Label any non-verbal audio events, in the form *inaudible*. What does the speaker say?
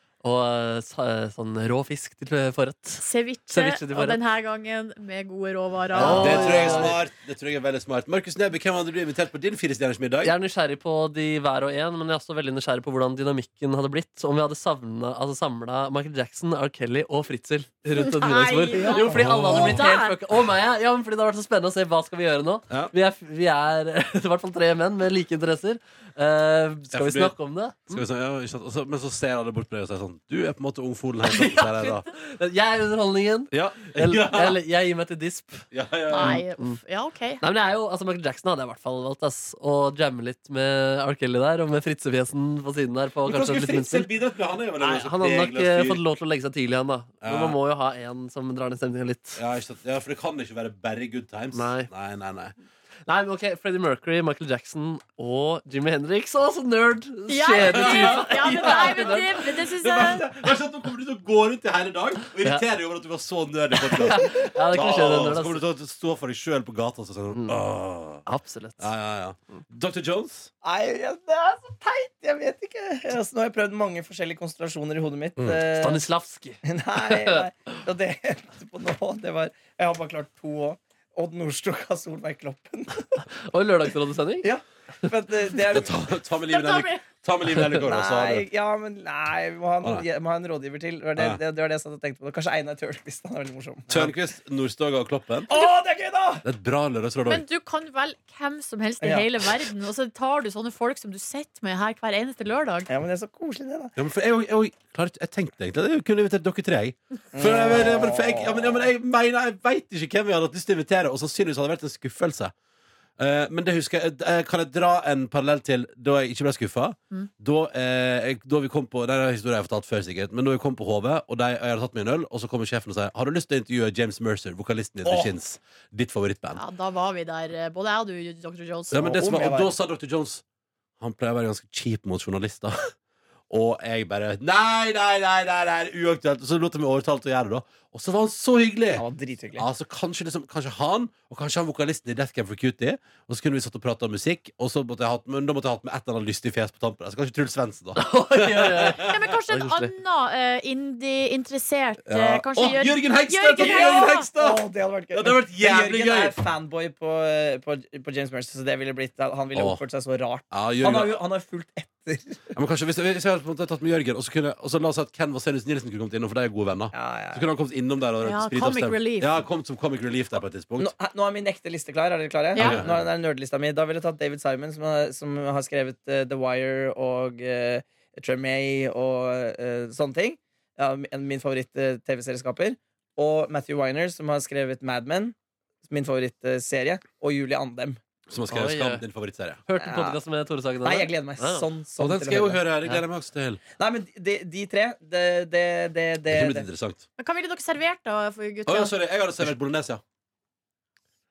Og eh, sa- eh, sånn rå fisk til eh, forrett. Ceviche, Ceviche til og forrett. denne gangen med gode råvarer. Ja, Det tror jeg er ja, ja. smart. Det tror jeg er veldig smart Markus Neby, hvem hadde du invitert på din firestjerners middag? Jeg er nysgjerrig på de hver og en, men jeg er også veldig nysgjerrig på hvordan dynamikken hadde blitt om vi hadde savna, altså samla Michael Jackson, R. Kelly og Fritzel rundt et Nei, middagsbord. ja. Jo, fordi alle hadde blitt helt Der. fucka. Å, meg, ja. ja, men fordi det har vært så spennende å se hva skal vi gjøre nå. Ja. Vi er, vi er *laughs* i hvert fall tre menn med like interesser. Eh, skal vi Ja, fordi- snakke om det? Skal vi si, ja, ikke sant? Og så- men så ser alle bort på deg og sier sånn Du er på en måte ungfolen *laughs* her. sant? Der er det da. Jeg er underholdningen. Ja. Eller, Ja. eller jeg gir meg til disp. Ja, ja, ja. Nei, uff. Ja, OK. Nei, men jeg er jo, altså Michael Jackson hadde jeg i hvert fall valgt. ass Og jamme litt med R. Kelly der, og med Fritzefjesen på siden der. På, Men Hvordan kanskje litt skulle munter. Fritzel bidratt med han? er jo Nei, en han hadde nok regløs eh, fyr. fått lov til å legge seg tidlig, han da. Men Ja. man må jo ha en som drar ned stemningen litt. ja, ikke sant? ja, For det kan ikke være bare good times. Nei. nei, nei, nei. Nei, men ok, Freddie Mercury, Michael Jackson og Jimmy Henrik. Å, så nerd! Ja, Kjedelig ja, type. ja, men nei, men det, men det Det syns jeg verste det verste er at nå kommer du til å gå rundt i hele dag og irritere deg over at du var så nerd. i podcasten. *laughs* Ja, det kunne skjedd en Åh, nerd, Så kommer ass. du til å stå for deg sjøl på gata og så sånn Mm. åh. Absolutt. Ja, ja, ja. Dr. Jones? Nei, jeg- det er så teit! Jeg vet ikke. Altså, nå har jeg prøvd mange forskjellige konstellasjoner i hodet mitt. Mm. Eh, Stanislavski. *laughs* Nei, nei. Og det jeg tenkte på nå, det var Jeg har bare klart to òg. Odd Nordstoga og Solveig Kloppen. Og Lørdagsrådesending. Men eh, det, det er Ta, ta med livet Da Nelly blir- Ta med livet Nelly Gård, så har Nei, du ja, men nei, vi må ha en, Å, nei. jeg må ha en rådgiver til. Det var det, Ja. det, det var det jeg satt og tenkte på. Kanskje Einar Tørnquist. Han er veldig morsom. Tørnquist, Nordstoga og Kloppen. Å, det er gøy, da! Det er et bra lørdagsråd òg. Men du kan vel hvem som helst i Ja. hele verden, og så tar du sånne folk som du sitter med her hver eneste lørdag. Ja, men det er så koselig, det, da. Ja, men for jeg, jeg, jeg, klarer ikke- jeg tenkte egentlig at jeg kunne invitert dere tre. jeg. For jeg, jeg, jeg, for jeg, ja, men, ja, men jeg mener, jeg veit ikke hvem vi hadde hatt lyst til å invitere, og sannsynligvis hadde det vært en skuffelse. Eh, men det husker jeg, eh, kan jeg dra en parallell til da jeg ikke ble skuffa? Mm. Da, eh, jeg- da vi kom på Den historien har jeg fortalt før, sikkert. Men da vi kom på HV, og de, jeg hadde tatt meg en øl, og så kommer sjefen og sier Har du lyst til å intervjue James Mercer, vokalisten i The Åh. Shins? Ditt favorittband. Ja, da var vi der, eh, både jeg og du, Dr. Jones. Ja, men det som Om var, jeg og var- da sa Dr. Jones Han pleier å være ganske kjip mot journalister. *laughs* Og jeg bare Nei, nei, nei, nei, nei uaktuelt. Og så lot jeg meg overtale til å gjøre det, da. Og så var han så hyggelig. Han var drithyggelig. Altså, kanskje, liksom, kanskje han, og kanskje han vokalisten i Death Cab for Cutie. Og så kunne vi satt og prata om musikk, og så måtte jeg hatt, men da måtte jeg hatt med et eller annet lystig fjes på tampen. Altså, kanskje Truls Svendsen, *laughs* da. Oi, oi, oi. Ja, men kanskje en Det er koselig. annen eh, indie-interessert eh, Ja. Kanskje Å, Jør- Jørgen Hegstad! Jørgen Jørgen, Jørgen Hegstad! Hegstad! Åh, det hadde vært gøy. Ja, det hadde vært jævlig Men Jørgen gøy. er fanboy på, eh, på, på James Mercer, så det ville blitt Han ville Åh. oppført seg så rart. Ja, Han Jørgen, har jo han har fulgt etter. ja, men kanskje, hvis, jeg- hvis jeg hadde på en måte tatt med Jørgen, og så, kunne, og så la oss si at Ken Vasenius Nilsen kunne kommet innom, for de er gode venner. Ja, Så ja. kunne han kommet innom der og Ja, spritt comic stemmen. relief. Ja, kom som comic relief der på et tidspunkt. Nå, nå er min ekte liste klar. Er dere klare? Ja. Nå er den der nerdlista mi. Da ville jeg tatt David Simon, som har, som har skrevet eh, The Wire og uh, Tremay og eh, sånne ting. Ja, min min favoritt-TV-serieskaper. og Matthew Winer, som har skrevet Mad Men. Min favorittserie. Og Julie Andem. Som har skrevet Oi, Skam, ja. din favorittserie. Hørte du podkasten med Tore Sagen? Nei, jeg gleder meg Ja. sånn, Og sånn den til å skal jeg jo høre. høre her. Det Ja. gleder jeg meg også til. Nei, men de, de tre Det, det, det, Det kan det, bli det. litt interessant. Men Hva ville dere servert, da, for Å gutta? ja, sorry. Jeg hadde servert bolognese, ja.